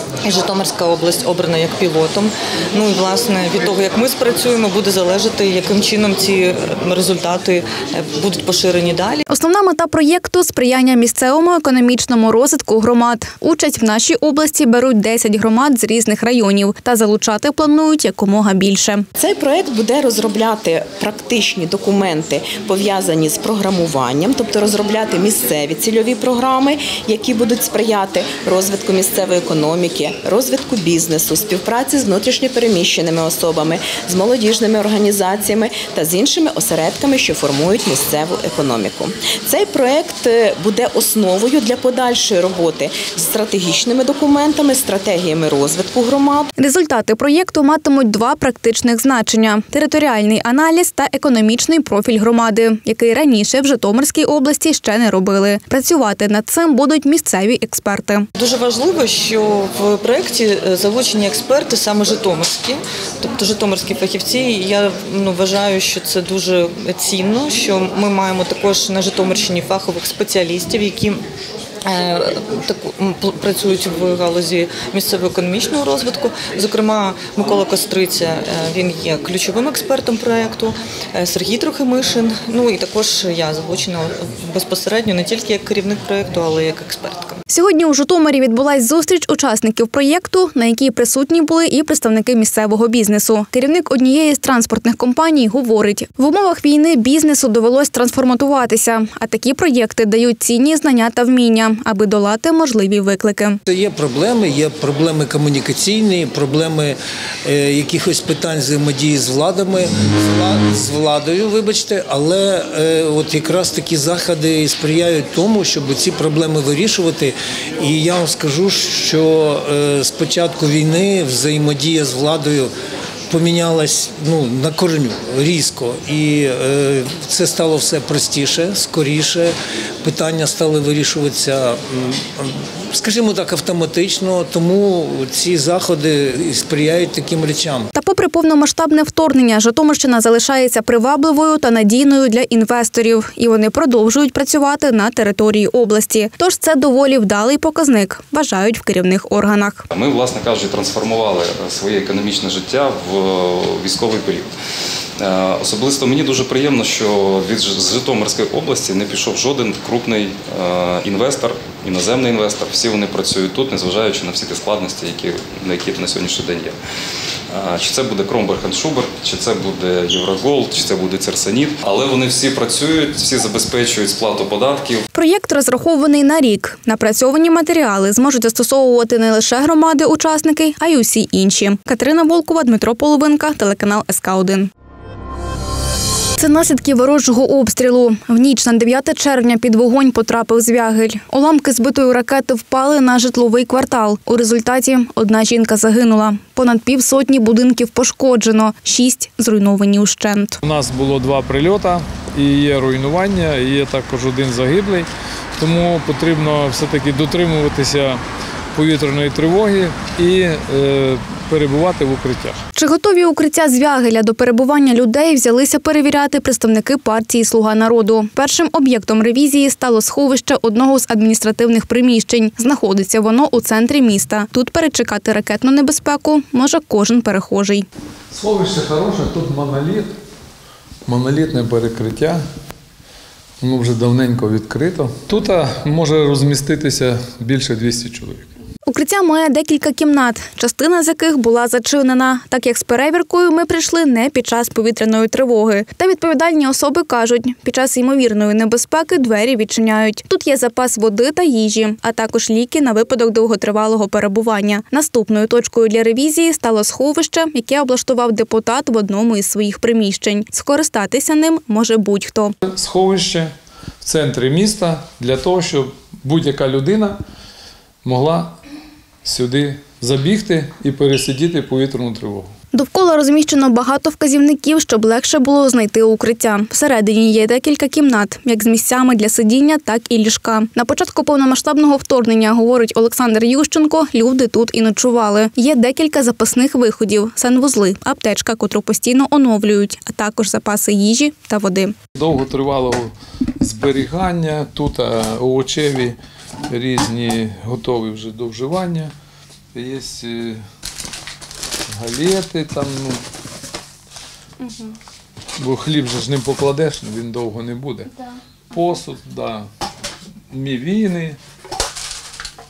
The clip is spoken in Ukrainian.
Житомирська область обрана як пілотом. Ну і власне від того, як ми спрацюємо, буде залежати, яким чином ці результати е, будуть поширені далі. Основна мета проєкту сприяння місцевому економічному розвитку громад. Участь в нашій області беруть 10 громад з різних районів та залучати планують якомога більше. Цей проект буде розробляти практичні документи, пов'язані з програмуванням, тобто розробляти місцеві цільові програми, які будуть сприяти розвитку місцевої економіки, розвитку бізнесу, співпраці з внутрішньопереміщеними особами, з молодіжними організаціями та з іншими осередками, що формують місцеву економіку. Цей проект е, буде основою для подальшої роботи з стратегічними документами, стратегіями розвитку громад. Результати проєкту матимуть два практичних значення: територіальний аналіз та економічний профіль громади, який раніше в Житомирській області ще не робили. Працювати над цим будуть місцеві експерти. Дуже важливо, що в проєкті е, залучені експерти саме житомирські, тобто житомирські фахівці. Я ну, вважаю, що це дуже цінно, що ми маємо також на Житомирщині фахових спеціалістів, які працюють в галузі місцевого економічного розвитку. Зокрема, Микола Костриця, е, він є ключовим експертом проєкту, е, Сергій Трохимишин. Ну і також я залучена безпосередньо не тільки як керівник проєкту, але й як експертка. Сьогодні у Житомирі відбулась зустріч учасників проєкту, на якій присутні були і представники місцевого бізнесу. Керівник однієї з транспортних компаній говорить: в умовах війни бізнесу довелось трансформатуватися, а такі проєкти дають цінні знання та вміння, аби долати можливі виклики. Є проблеми, є проблеми комунікаційні, проблеми е, якихось питань взаємодії з владами, з владою, вибачте, але е, от якраз такі заходи сприяють тому, щоб ці проблеми вирішувати. І я вам скажу, що е, з початку війни взаємодія з владою. Помінялась ну на кореню різко, і е, це стало все простіше, скоріше. Питання стали вирішуватися, скажімо так, автоматично. Тому ці заходи сприяють таким речам. Попри повномасштабне вторгнення, Житомирщина залишається привабливою та надійною для інвесторів, і вони продовжують працювати на території області. Тож це доволі вдалий показник, вважають в керівних органах. Ми, власне кажучи, трансформували е, своє економічне життя в е, військовий період. Е, Особисто мені дуже приємно, що від Житомирської області не пішов жоден крупний інвестор, іноземний інвестор. Всі вони працюють тут, незважаючи на всі ті складності, які на сьогоднішній день є. Чи це буде Кромберг Шуберт, чи це буде Євроголд, чи це буде Церсаніт. Але вони всі працюють, всі забезпечують сплату податків. Проєкт розрахований на рік. Напрацьовані матеріали зможуть застосовувати не лише громади-учасники, а й усі інші. Катерина Волкова, Дмитро Половинка, телеканал СК 1 це наслідки ворожого обстрілу. В ніч на 9 червня під вогонь потрапив звягель. Уламки збитої ракети впали на житловий квартал. У результаті одна жінка загинула. Понад півсотні будинків пошкоджено, шість зруйновані ущент. У нас було два прильоти і є руйнування, і є також один загиблий. Тому потрібно все-таки дотримуватися повітряної тривоги і е, перебувати в укриттях. Чи готові укриття звягеля до перебування людей взялися перевіряти представники партії Слуга народу. Першим об'єктом ревізії стало сховище одного з адміністративних приміщень. Знаходиться воно у центрі міста. Тут перечекати ракетну небезпеку може кожен перехожий. Сховище хороше, тут моноліт, монолітне перекриття. Воно вже давненько відкрито. Тут може розміститися більше 200 чоловік. Укриття має декілька кімнат, частина з яких була зачинена, так як з перевіркою ми прийшли не під час повітряної тривоги. Та відповідальні особи кажуть, під час ймовірної небезпеки двері відчиняють. Тут є запас води та їжі, а також ліки на випадок довготривалого перебування. Наступною точкою для ревізії стало сховище, яке облаштував депутат в одному із своїх приміщень. Скористатися ним може будь-хто. Сховище в центрі міста для того, щоб будь-яка людина могла сюди забігти і пересидіти повітряну тривогу. Довкола розміщено багато вказівників, щоб легше було знайти укриття. Всередині є декілька кімнат, як з місцями для сидіння, так і ліжка. На початку повномасштабного вторгнення, говорить Олександр Ющенко, люди тут і ночували. Є декілька запасних виходів: санвузли, аптечка, котру постійно оновлюють, а також запаси їжі та води. Довготривалого зберігання, тут овочеві різні готові вже до вживання. Є е, галети там, ну, бо хліб же ж не покладеш, ну, він довго не буде. Посуд, да. мівіни,